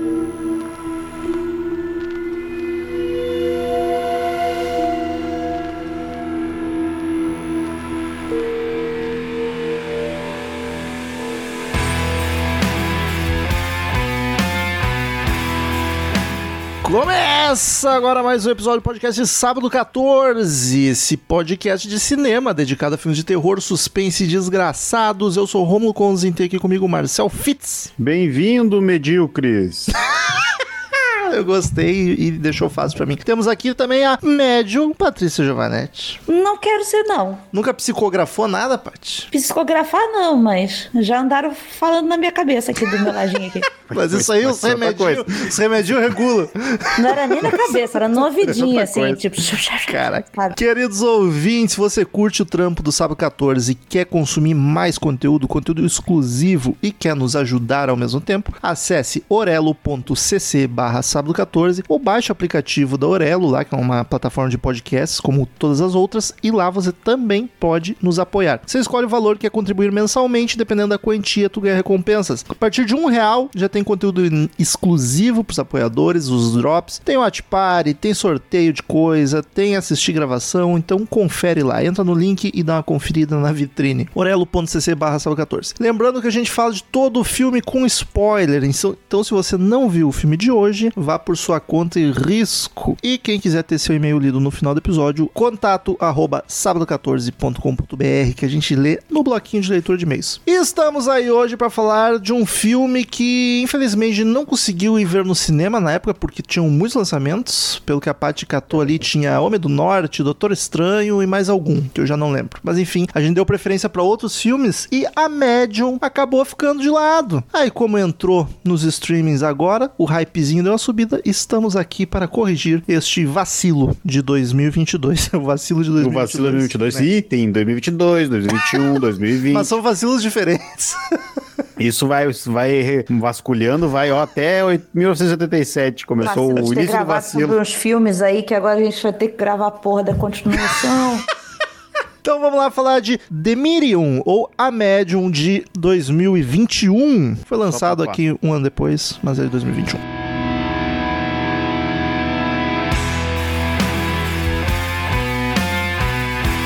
Começa agora mais um episódio do podcast Sábado 14, esse podcast de cinema dedicado a filmes de terror, suspense e desgraçados. Eu sou o Romulo Conzin, tem aqui comigo o Marcel Fitz. Bem-vindo, medíocres. Eu gostei e deixou fácil pra mim. Temos aqui também a médium Patrícia Giovanetti. Não quero ser, não. Nunca psicografou nada, Paty? Psicografar, não, mas já andaram falando na minha cabeça aqui do meu ladinho aqui. Mas isso aí, os remedinhos os remedinho regula. Não era nem na cabeça, era no ouvidinho, Outra assim, coisa. tipo... Cara, queridos ouvintes, se você curte o trampo do Sábado 14 e quer consumir mais conteúdo, conteúdo exclusivo e quer nos ajudar ao mesmo tempo, acesse orelo.cc barra sábado 14 ou baixe o aplicativo da Orelo lá, que é uma plataforma de podcasts como todas as outras, e lá você também pode nos apoiar. Você escolhe o valor que quer contribuir mensalmente, dependendo da quantia, tu ganha recompensas. A partir de um real já tem conteúdo in- exclusivo para os apoiadores, os drops, tem o Party, tem sorteio de coisa, tem assistir gravação, então confere lá, entra no link e dá uma conferida na vitrine. orelo.cc barra 14. Lembrando que a gente fala de todo o filme com spoiler, então então se você não viu o filme de hoje, vá por sua conta e risco. E quem quiser ter seu e-mail lido no final do episódio, contato arroba sábado14.com.br que a gente lê no bloquinho de leitura de e-mails. E estamos aí hoje para falar de um filme que infelizmente não conseguiu ir ver no cinema na época porque tinham muitos lançamentos. Pelo que a Paty catou ali, tinha Homem do Norte, Doutor Estranho e mais algum, que eu já não lembro. Mas enfim, a gente deu preferência para outros filmes e a Medium acabou ficando de lado. Aí, como entrou nos streamings agora, o hypezinho deu uma subida. Estamos aqui para corrigir este vacilo de 2022. o vacilo de O 2022. vacilo 2022. né? Ih, tem 2022, 2021, 2020. Mas são vacilos diferentes. Isso vai, isso vai vasculhando, vai ó, até oit- 1987. Começou Vacilo de o início do vacilo. sobre uns filmes aí que agora a gente vai ter que gravar a porra da continuação. Então vamos lá falar de The Medium, ou A Medium de 2021. Foi lançado aqui um ano depois, mas é de 2021.